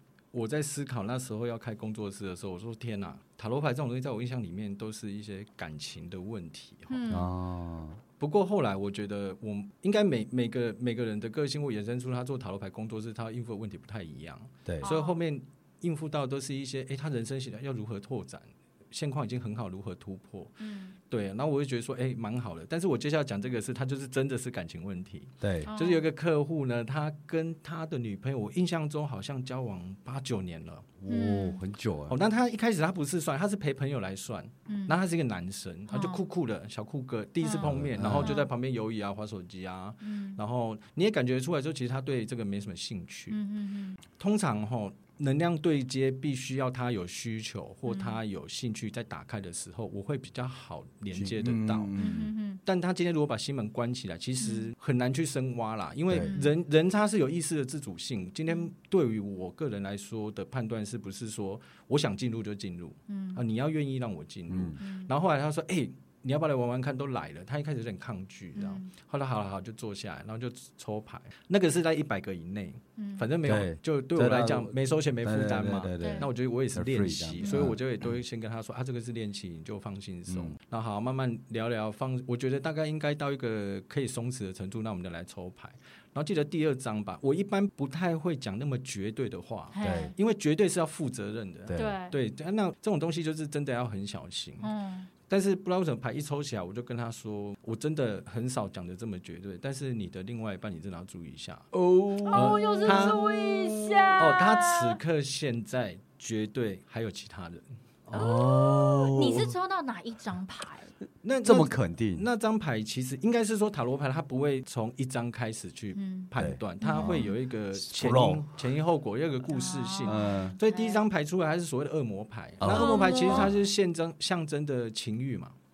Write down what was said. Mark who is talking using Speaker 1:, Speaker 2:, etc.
Speaker 1: 我在思考那时候要开工作室的时候，我说天哪，塔罗牌这种东西在我印象里面都是一些感情的问题哈。
Speaker 2: 嗯
Speaker 3: 哦，
Speaker 1: 不过后来我觉得我应该每每个每个人的个性会衍生出他做塔罗牌工作室他要应付的问题不太一样，
Speaker 3: 对
Speaker 2: 哦
Speaker 1: 所以后面应付到都是一些哎他人生写的要如何拓展。现况已经很好，如何突破？
Speaker 2: 嗯，
Speaker 1: 对，然后我就觉得说，哎，蛮好的。但是我接下来讲这个是，他就是真的是感情问题，
Speaker 3: 对，
Speaker 1: 就是有一个客户呢，他跟他的女朋友，我印象中好像交往八九年了。
Speaker 3: 哦，很久啊
Speaker 1: 哦，，那他一开始他不是算，他是陪朋友来算，
Speaker 2: 嗯
Speaker 1: 那他是一个男生，他就
Speaker 2: 嗯
Speaker 1: 酷酷的小酷哥，第一次碰面，
Speaker 3: 嗯
Speaker 1: 然后就在旁边游移啊、划手机啊，
Speaker 2: 嗯
Speaker 1: 然后你也感觉出来说，其实他对这个没什么兴趣。
Speaker 2: 嗯嗯
Speaker 1: 通常哈、能量对接必须要他有需求或他有兴趣，在打开的时候，我会比较好连接得到。
Speaker 2: 嗯嗯嗯
Speaker 1: 但他今天如果把心门关起来，其实很难去深挖啦，因为
Speaker 3: 对
Speaker 1: 人人他是有意识的自主性。今天对于我个人来说的判断是不是说我想进入就进入，嗯啊，你要愿意让我进入。
Speaker 3: 嗯
Speaker 2: 嗯
Speaker 1: 然后后来他说，哎、你要不要来玩玩看？都来了，他一开始有点抗拒，
Speaker 2: 嗯
Speaker 3: 嗯
Speaker 1: 这样。后来好了好了就坐下来，然后就抽牌，那个是在一百个以内，
Speaker 2: 嗯
Speaker 1: 反正没有
Speaker 3: 对，
Speaker 1: 就对我来讲
Speaker 3: 对
Speaker 1: 没收钱没负担嘛。
Speaker 3: 对对
Speaker 2: 对
Speaker 1: 那我觉得我也是
Speaker 3: 很
Speaker 1: 练
Speaker 3: free 这样
Speaker 1: 习，
Speaker 3: 子
Speaker 1: 所以
Speaker 3: 嗯
Speaker 1: 我就也都会先跟他说啊，这个是练习，你就放轻松
Speaker 3: 嗯。
Speaker 1: 那好，慢慢聊聊放，我觉得大概应该到一个可以松弛的程度，那我们就来抽牌。然后记得第二张吧，我一般不太会讲那么绝对的话，
Speaker 2: 嗯，
Speaker 1: 因为绝对是要负责任的。
Speaker 3: 对
Speaker 2: 对，
Speaker 1: 对，那这种东西就是真的要很小心。
Speaker 2: 嗯
Speaker 1: 但是不知道为什么牌一抽起来，我就跟他说，我真的很少讲的这么绝对，但是你的另外一半，你真的要注意一下。
Speaker 3: 哦，
Speaker 2: 哦，又是
Speaker 1: 嗯他
Speaker 2: 注意一下
Speaker 1: 哦，他此刻现在绝对还有其他人。
Speaker 3: 哦
Speaker 2: 你是抽到哪一张牌？
Speaker 1: 那
Speaker 3: 这么肯定，
Speaker 1: 那张牌其实应该是说塔罗牌，它不会从一张开始去
Speaker 2: 嗯
Speaker 1: 判断，它会有一个前
Speaker 3: Flow
Speaker 1: 因前因后果，有一个故事性。
Speaker 2: 啊哦
Speaker 3: 嗯，
Speaker 1: 所以第一张牌出来，它是所谓的恶魔牌。
Speaker 3: 哦
Speaker 1: 那恶魔牌其实它是象征象征的情欲嘛。